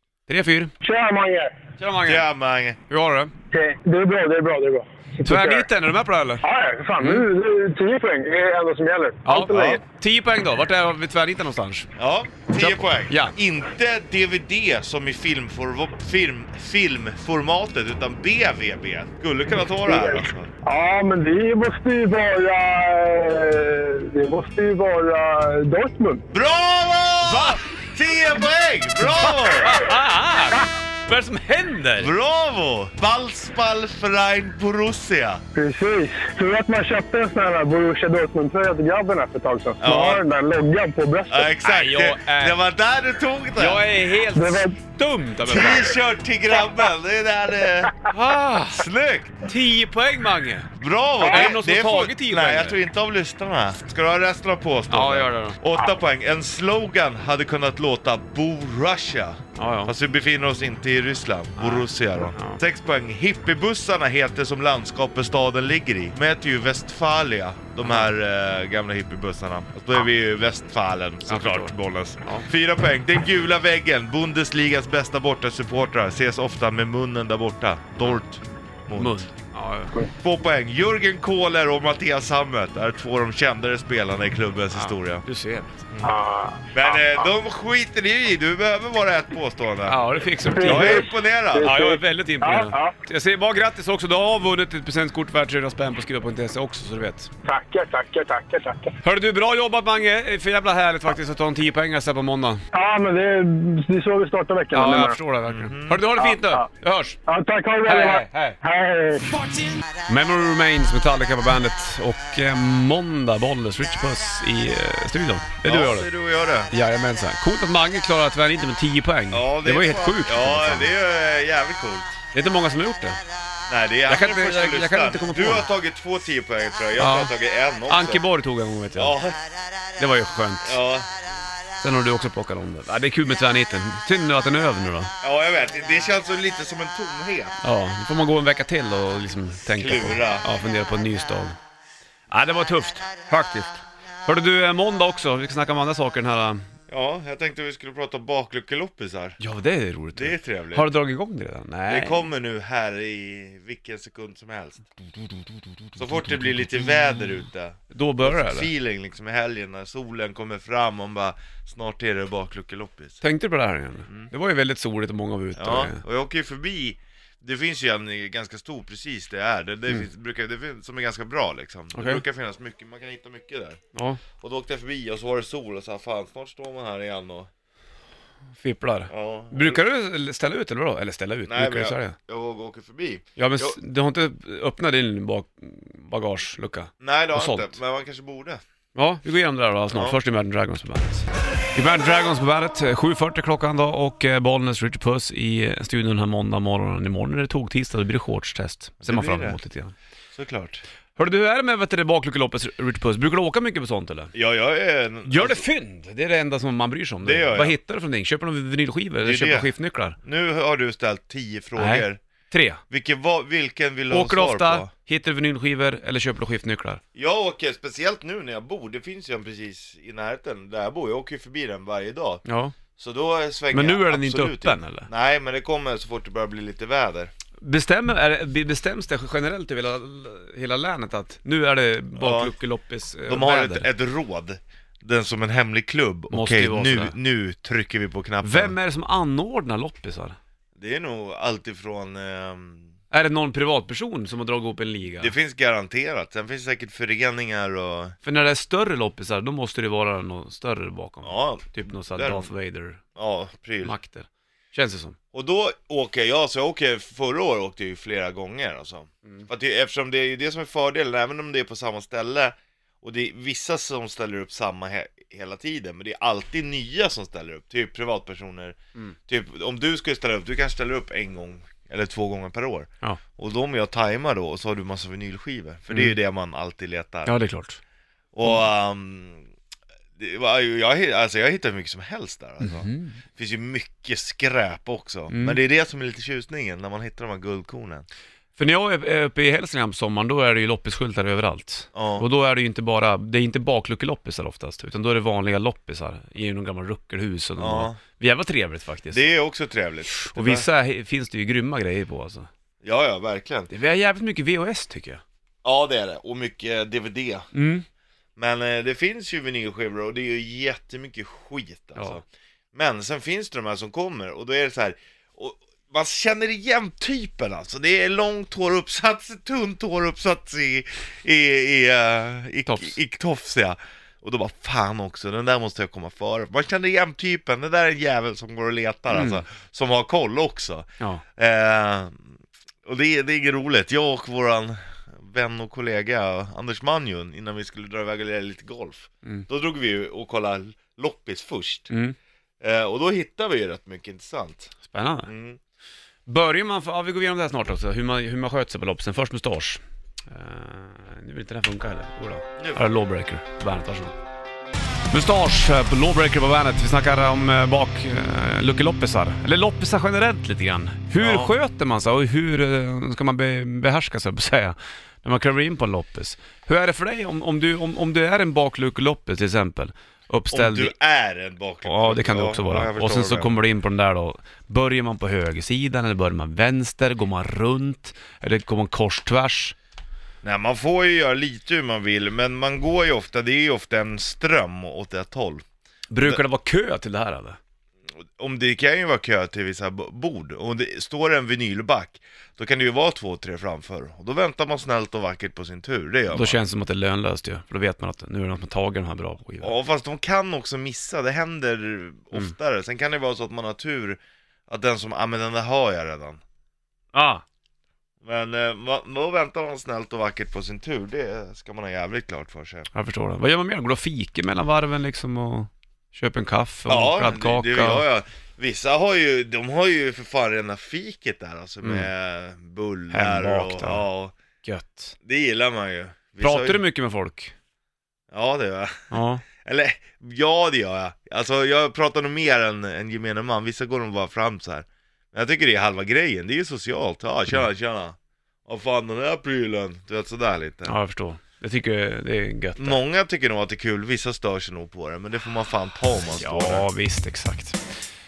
3-4. Tjena Mange! Tjena Mange! Ja, Mange. Hur har du det? Okej, Det är bra, det är bra, det är bra. Tvärniten, är du med på det här, eller? Ja, ja, fan. Nu, nu, 10 poäng är det enda som gäller. Allt är Ja, läget. 10 poäng då. Vart är vi tvärniten någonstans? Ja, 10 poäng. Ja. Inte DVD som i filmfor- film, filmformatet, utan BVB. Skulle kunna ta det här alltså. Ja, men det måste ju vara... eh, Det måste ju vara Dortmund. Bravo! Va? 10 poäng! Bravo! Ah! Vad är det som händer? Bravo! Ballspall Frein Borussia. Precis. Tur att man köpte en sån här Borussia Dortmund-tröja till grabben här för ett tag sedan. Man Ja. har den där loggan på bröstet. Ja, exakt. Nej, jag är- Det, det var där du tog den. Jag är helt Det var- stumt av mig. T-shirt till grabben. Det är där... Eh... Ah, Snyggt! 10 poäng Mange! Bravo! Är det någon som har får- tagit tio Nej, poäng, jag eller? tror inte av lyssnarna. Ska du ha resten av Ja, påståendet? gör det då. Åtta poäng. En slogan hade kunnat låta Bo Russia. Ja, ja. Fast vi befinner oss inte i Ryssland. Borussia då. Ja. Sex poäng. Hippiebussarna heter som landskapet staden ligger i. De heter ju Westfalia, de här eh, gamla hippiebussarna. Och då är vi ju i Westfalen såklart, förstår. Bollnäs. Ja. Fyra poäng. Den gula väggen, Bundesligas bästa bortasupportrar, ses ofta med munnen där borta. Dortmund. Mun. Ja, ja. Två poäng. Jürgen Kohler och Mattias Hammert är två av de kändare spelarna i klubbens historia. Du ser. Ja. Men eh, de skiter ni i, du behöver bara ett påstående. Ja, det fixar du. Jag är imponerad. Ja, jag är väldigt imponerad. Ja, Jag säger bara grattis också, du har vunnit ett presentkort värt 300 spänn på skruva.se E också så du vet. Tackar, tackar, tackar, tackar. Hörru du, bra jobbat Mange! Eh, För jävla härligt faktiskt att ta en 10 poäng här sen på måndag. Ja, men det är, det är så vi startar Ja, veckan. menar jag jag. förstår det verkligen. Hörru du, har det fint nu! Ja, Jag hörs! Ja, tack. Ha det bra. Hej, grabbar. hej, hej. Memory Remains, Metallica på bandet och eh, måndag, Bollnäs, Rich Puss i eh, studion. Det är du och ja, jag det är det. du och jag det. Jajamensan. Coolt att Mange klarade tyvärr inte med 10 poäng. Ja, det, var ju är helt fan- sjukt. Ja, det är ju jävligt coolt. Det är inte många som har gjort det. Nej, det är Jag kan andra inte- första jag- jag kan listan. inte komma på Du har det. tagit två 10 poäng tror jag. Jag Ja. har tagit en också. Anke Borg tog en gång vet jag. Ja, Det var ju skönt. ja. Sen har du också plockat om det. Ja, det är kul med tvärniten. Synd nu att den är över nu då. ja, jag vet. Det känns så lite som en tomhet. Ja, nu får man gå en vecka till och liksom tänka på. Klura. Ja, fundera på en ny stad. Ja, det var tufft. Faktiskt. Hörde du, eh, måndag också. Vi ska snacka om andra saker den här... Ja, jag tänkte vi skulle prata bakluckeloppisar. Ja, det är roligt. Det är trevligt. Har du dragit igång det redan? Nej. Det kommer nu här i vilken sekund som helst. Så fort det blir lite väder ute. Då börjar det eller? Feeling liksom i helgen när solen kommer fram och bara snart är det bakluckeloppis. Tänkte du på det här igen? Det var ju väldigt soligt och många var ute. Mm. Ja, och- och jag åker ju förbi det finns ju en ganska stor precis det är, det, det finns, brukar, det finns, som är ganska bra liksom. Det Mm. Okej. brukar finnas mycket, man kan hitta mycket där. ja Och då åkte jag förbi och så var det sol och så här, fan snart står man här igen och... fipplar. Ja. Brukar du ställa ut eller vadå? Eller ställa ut? Nej Brukar men du jag, sälja? jag vågar åka förbi. Ja men s- du har inte öppnat din bak- bagagelucka? Nej det har Och jag inte, sålt. men man kanske borde. Ja, vi går igenom det där då snart. Ja. Först Imagine Dragons på bandet. Imagine Dragons på bandet, eh, 7.40 klockan då och eh, Bollnäs Richard Puss i eh, studion den här måndag morgonen. Imorgon är det tågtisdag, då blir det shortstest. Ser Det man blir fram emot det. lite grann. Såklart. Hörru du, hur är det med vet du, det bakluckeloppet Richard Puss? Brukar du åka mycket på sånt eller? Ja, jag är... En... Gör det fynd! Det är det enda som man bryr sig om. Det gör jag. Vad hittar du för någonting? Köper du någon vinylskivor eller Det är köper du det. skiftnycklar? Nu har du ställt tio frågor. Tre. Vilken, va, vilken vill du Åker du ha svar ofta, på? hittar du vinylskivor eller köper du skiftnycklar? Jag åker, speciellt nu när jag bor, det finns ju en precis i närheten där jag bor, jag åker ju förbi den varje dag. Ja. Så då svänger Men nu jag är den inte absolut öppen, eller? Nej, men det kommer så fort det börjar bli lite väder. Bestämmer, är det, bestäms det generellt över hela, hela länet att nu är det bakluckeloppis eh, De har väder? ett, ett råd, den som en hemlig klubb. Måste Okej, ju vara nu, sådär. nu trycker vi på knappen. Vem är det som anordnar loppisar? Det är nog alltifrån... ehm, Är det någon privatperson som har dragit ihop en liga? Det finns garanterat, sen finns det säkert föreningar och... För när det är större loppisar, då måste det vara något större bakom. Ja, Typ någon sån Där- här Darth Vader-makter. ja, pryl. Känns det som. Och då åker jag, så jag åker, förra året åkte jag ju flera gånger alltså. För att det, eftersom det är ju det som är fördelen, även om det är på samma ställe och det är vissa som ställer upp samma he- hela tiden, men det är alltid nya som ställer upp, typ privatpersoner Typ om du skulle ställa upp, du kanske ställer upp en gång eller två gånger per år Ja. Och de jag tajmar då, och så har du massa vinylskivor, för det är ju det man alltid letar Ja, det är klart. och ehm, det var ju, jag, hitt- alltså jag hittar hur mycket som helst där alltså. Mhm. Det finns ju mycket skräp också. Mm. Men det är det som är lite tjusningen, när man hittar de här guldkornen. För när jag är uppe i Hälsingland på sommaren, då är det ju loppisskyltar överallt. Ja. Och då är det ju inte bara, det är inte bakluckeloppisar oftast, utan då är det vanliga loppisar i någon gammal ruckelhus och ja. Ja. Jävla trevligt faktiskt. Det är också trevligt. Och vissa he- finns det ju grymma grejer på alltså. Ja, ja, verkligen. Det- Vi har jävligt mycket VHS tycker jag. Ja, det är det. Och mycket DVD. Mm. Men eh, det finns ju vinylskivor och det är ju jättemycket skit alltså. Ja. Men sen finns det de här som kommer och då är det så här. Och man känner igen typen alltså. Det är långt hår uppsats, tunt hår uppsats i, i, i, eh, i, Tofs. i, i tofs ja. Och då bara fan också, den där måste jag komma före. Man känner igen typen, den där är en jävel som går och letar Mm. alltså. Som har koll också. Ja. Eh, och det, är- det är roligt, jag och våran vän och kollega Anders Manjun innan vi skulle dra iväg och lira lite golf Då drog vi ju och kollade loppis först Mm. eh, Och då hittade vi ju rätt mycket intressant Spännande. Mm. Börjar man, för, ja vi går igenom det här snart också, hur man, hur man sköter sig på loppisen. Först mustasch. Uh, nu vill inte den här funka heller. Jodå. Nu. Här är Lawbreaker på bandet, varsågod. Mustasch eh, på Lawbreaker på bandet. Vi snackar om eh, bak eh, luckeloppisar. Eller loppisar generellt lite grann. Hur Ja. sköter man sig och hur eh, ska man be, behärska sig, höll jag på att säga, när man kliver in på en loppis? Hur är det för dig om, om, du, om, om du är en bakluckeloppis till exempel? Uppställd Om i- du är en bakgrund Ja, det kan det också vara. jag förstår och sen så det. kommer du in på den där då. Börjar man på högersidan eller börjar man vänster? Går man runt? Eller går man kors tvärs? Nej man får ju göra lite hur man vill men man går ju ofta, det är ju ofta en ström åt ett håll Brukar det vara kö till det här eller? om det kan ju vara kö till vissa b- bord, och om det står en vinylback, då kan det ju vara två, tre framför. Och då väntar man snällt och vackert på sin tur, det gör Då man. känns det som att det är lönlöst ju. För då vet man att nu är det någon som har tagit de här bra skivorna. Ja, fast de kan också missa, det händer oftare. Sen kan det vara så att man har tur, att den som, ja ah, men den där har jag redan. Ah, Men eh, ma- då väntar man snällt och vackert på sin tur, det ska man ha jävligt klart för sig. jag förstår det. Vad gör man mer? Går du och fika mellan varven liksom och köper en kaffe och en Ja, det, kladdkaka? det, ja, ja. Vissa har ju, de har ju för fan rena fiket där alltså med bullar och, Mm. Hembakt, ja. ja, och, Gött. det gillar man ju. Vissa har Pratar ju... du mycket med folk? Ja det gör jag. Ja. Eller, ja det gör jag. Alltså jag pratar nog mer än, än gemene man, vissa går nog bara fram så här. Men jag tycker det är halva grejen, det är ju socialt. Ja Mm. tjena tjena. Vad fan den här prylen? Du vet sådär lite. ja, jag förstår. Jag tycker det är gött. Många tycker nog att det är kul, vissa stör sig nog på det, men det får man fan ta om man står där. Ja, visst, exakt.